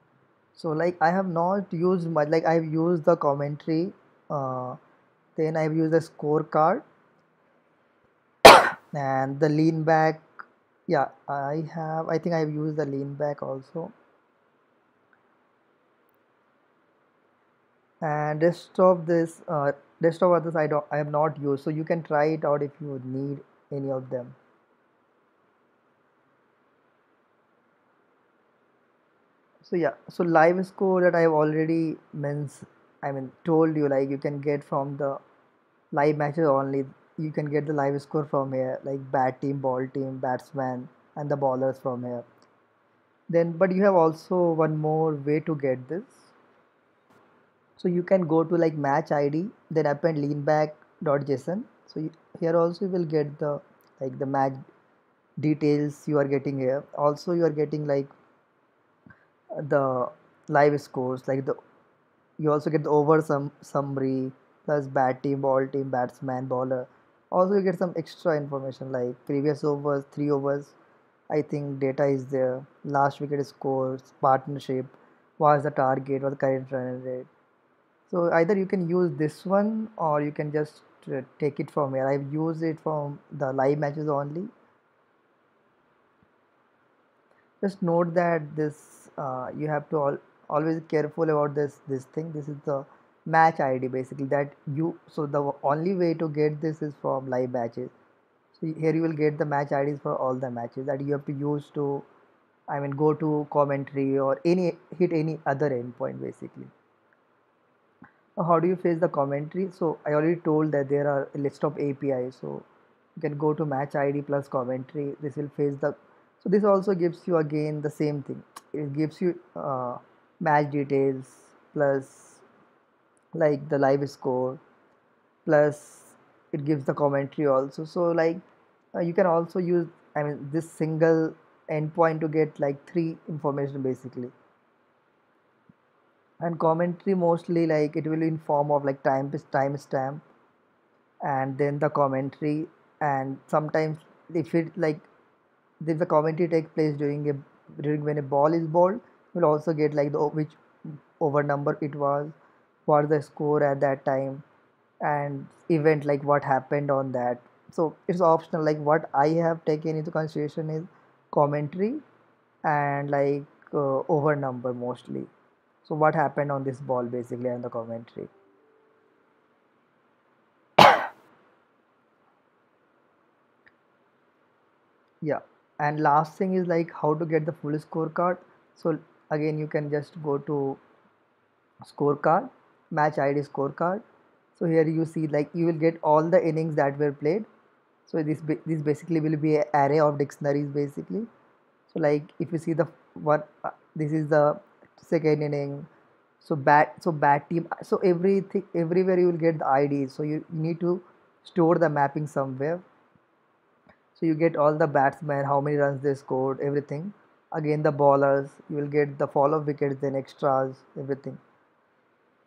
So like i have not used much like i've used the commentary uh, then I've used the scorecard and the lean back. Yeah i have i think i've used the lean back also. And rest of this uh, rest of others i don't i have not used so you can try it out if you need any of them. So yeah so live score that i have already means i mean told you like you can get from the live matches only. You can get the live score from here like bat team ball team batsman and the bowlers from here. Then but you have also one more way to get this so you can go to like match id then append leanback.json so you, here also you will get the like the match details you are getting here. Also you are getting like the live scores like the you also get the over some summary plus bat team ball team batsman bowler. Also you get some extra information like previous overs three overs. I think data is there. Last wicket scores partnership what's the target what's the current run rate so either you can use this one or you can just uh, take it from here. I've used it from the live matches only. Just note that this uh, you have to all, always careful about this this thing. This is the match id basically that you so the only way to get this is from live matches. So here you will get the match ids for all the matches that you have to use to i mean go to commentary or any hit any other endpoint basically how do you face the commentary? So i already told that there are a list of api so you can go to match id plus commentary. This will face the so this also gives you again the same thing. It gives you uh, match details plus like the live score plus it gives the commentary also. So like uh, you can also use i mean this single endpoint to get like three information basically and commentary mostly like it will be in form of like time timestamp and then the commentary and sometimes if it like if the commentary takes place during a during when a ball is bowled you'll also get like the which over number it was what the score at that time and event like what happened on that. So it's optional like what i have taken into consideration is commentary and like uh, over number mostly so what happened on this ball basically and the commentary? Yeah. And last thing is like how to get the full scorecard. So again you can just go to scorecard match id scorecard. So here you see like you will get all the innings that were played. So this this basically will be an array of dictionaries basically. So like if you see the one uh, this is the second inning. So bat so bat team so everything everywhere you will get the IDs so you, need to store the mapping somewhere. So you get all the batsmen how many runs they scored everything. Again the bowlers you will get the fall of wickets then extras everything.